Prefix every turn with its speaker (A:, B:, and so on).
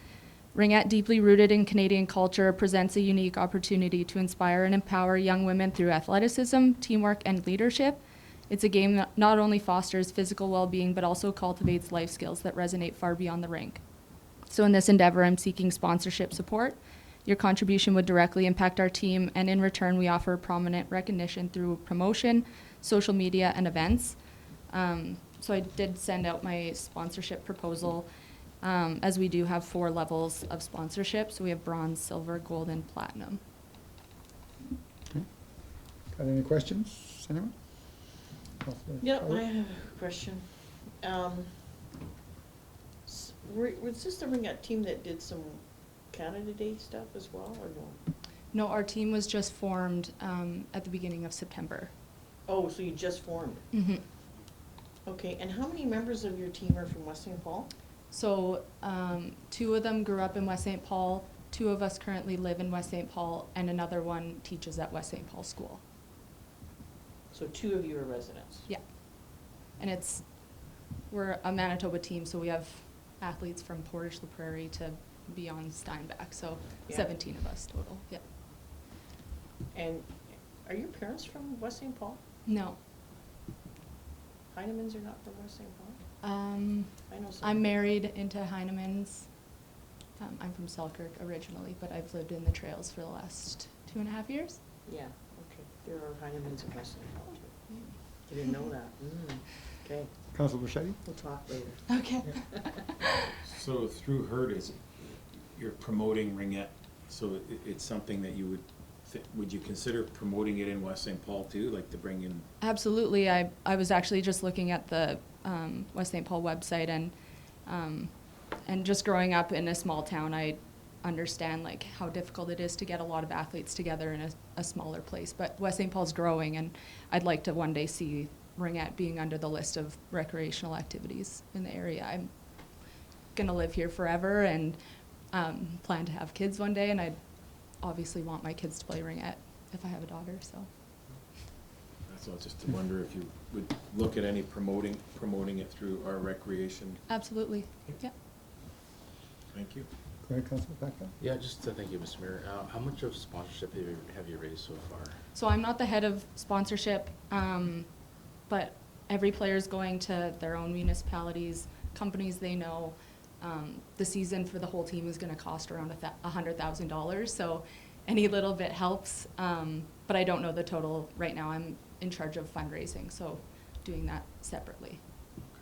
A: Ringette, deeply rooted in Canadian culture, presents a unique opportunity to inspire and empower young women through athleticism, teamwork, and leadership. It's a game that not only fosters physical well being, but also cultivates life skills that resonate far beyond the rink. So, in this endeavor, I'm seeking sponsorship support. Your contribution would directly impact our team, and in return, we offer prominent recognition through promotion, social media, and events. Um, so, I did send out my sponsorship proposal um, as we do have four levels of sponsorship. So, we have bronze, silver, gold, and platinum.
B: Got any questions, anyone? Councillor
C: Yeah, I
B: Howard?
C: have a question. Um, s- were- Was this the Ringette team that did some Canada Day stuff as well, or no?
A: No, our team was just formed um, at the beginning of September.
C: Oh, so you just formed.
A: Mhm.
C: Okay, and how many members of your team are from West St. Paul?
A: So, um, two of them grew up in West St. Paul, two of us currently live in West St. Paul, and another one teaches at West St. Paul School.
C: So two of you are residents?
A: Yeah. And it's, we're a Manitoba team, so we have athletes from Portage La Prairie to beyond Steinbach, so
C: Yeah.
A: 17 of us total. Yeah.
C: And are your parents from West St. Paul?
A: No.
C: Heinemans are not from West St. Paul?
A: Um,
C: I know some.
A: I'm married into Heinemann's. Um, I'm from Selkirk originally, but I've lived in the trails for the last two and a half years.
C: Yeah, okay. There are Heinemans in West St. Paul, too. I Didn't know that. Mm, Okay,
B: Councillor Bichetti?
C: we'll talk later.
A: Okay.
D: So through her, is, you're promoting Ringette, so it, it's something that you would, thi- would you consider promoting it in West St. Paul too, like to bring in?
A: Absolutely. I, I was actually just looking at the um, West St. Paul website and um, and just growing up in a small town, I understand like how difficult it is to get a lot of athletes together in a, a smaller place. But West St. Paul's growing, and I'd like to one day see Ringette being under the list of recreational activities in the area. I'm gonna live here forever and um, plan to have kids one day, and I obviously want my kids to play Ringette if I have a daughter. So.
D: That's all, just to wonder if you would look at any promoting, promoting it through our recreation.
A: Absolutely, yeah.
D: Thank you.
B: Go ahead, Councillor Blackwell.
E: Yeah, just to thank you, Mr. Mayor. Um, How much of sponsorship have you, have you raised so far?
A: So I'm not the head of sponsorship, um, but every player's going to their own municipalities, companies they know. Um, the season for the whole team is gonna cost around a thou- a hundred thousand dollars, so any little bit helps. Um, but I don't know the total right now. I'm in charge of fundraising, so doing that separately.